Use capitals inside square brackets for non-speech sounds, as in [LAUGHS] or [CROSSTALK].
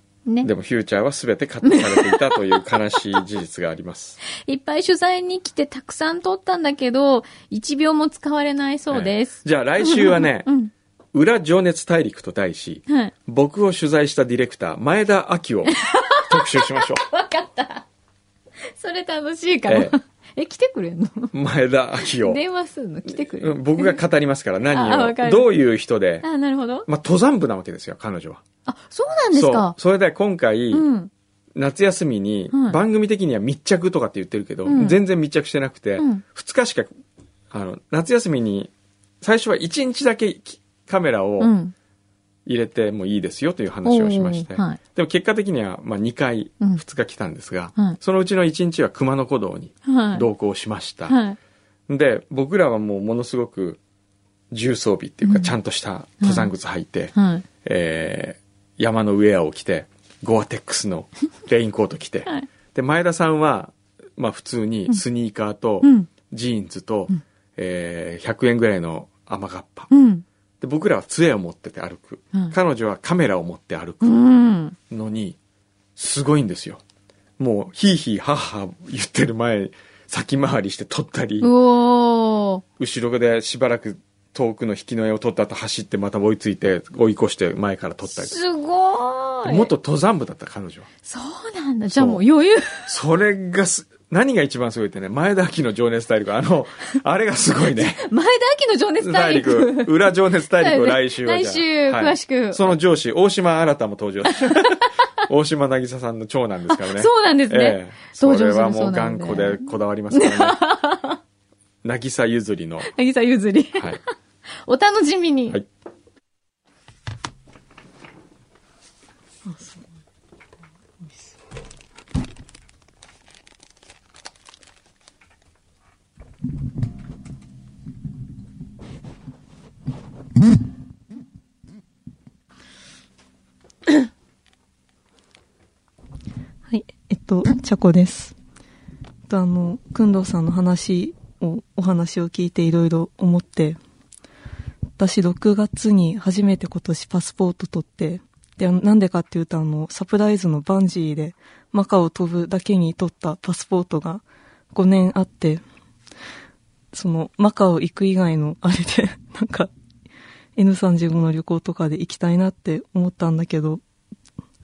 ね。でもフューチャーは全てカットされていたという悲しい事実があります [LAUGHS] いっぱい取材に来てたくさん撮ったんだけど、1秒も使われないそうですええ。じゃあ来週はねうん。 「裏情熱大陸」と題しはい。僕を取材したディレクター前田亜紀を特集しましょわかった。それ楽しいから。え [LAUGHS] え来てくれんのう前田亜紀を電話するの来てくれうる、ん僕が語りますからあわ何かをるどういう人で、あ、なるほど。まあ、登山部なわけですよ彼女はあ、そうなんですか。そうそれで今回、うん。夏休みにはい番組的には密着とかって言ってるけど、うん全然密着してなくて、うん2日しかあの夏休みに最初は1日だけきカメラをうん。入れてもいいですよという話をしまして、おーはいでも結果的にはまあ2回うん2日来たんですが、はいそのうちの1日は熊野古道にはい。同行しました、はい。で僕らはもうものすごく重装備っていうかうんちゃんとした登山靴履いて、はい。えー山のウェアを着てゴアテックス [LAUGHS] のレインコート着て、はいで前田さんは、まあ、普通にスニーカーとうんジーンズと、えー100円ぐらいの雨がっぱ、うん。で僕らは杖を持ってて歩く、うん彼女はカメラを持って歩うくん。のにすごいんですよもうヒーヒーハーハー言ってる前先回りして撮ったり、うおー。後ろでしばらく遠くの引きの絵を撮った後走ってまた追いついて追い越して前から撮ったりすごーい。元登山部だった彼女はそうなんだ。じゃあもう余裕。それがす何が一番すごいってね、前田明の情熱大陸、あ [LAUGHS] の、あれがすごいね。前田明の情熱大陸。裏情熱大 [LAUGHS] 陸を来週はじゃあ来週はい詳しくその上司、大島新も登場。 [LAUGHS] 大島渚さんの長男ですからね。そうなんですねええそ登場れするはそもううなん頑で固でこだわりますからね。 [LAUGHS] 渚譲りの。は渚ゆず [LAUGHS] り。い。お楽しみに。はいはい、えっと、チャコです。えっと、あの、くんどうさんの話を、お話を聞いていろいろ思って、私6月に初めて今年パスポート取って、で、あのなんでかっていうとあの、サプライズのバンジーでマカオを飛ぶだけに取ったパスポートが5年あって、その、マカオ行く以外のあれで、なんか、N35 の旅行とかで行きたいなって思ったんだけど、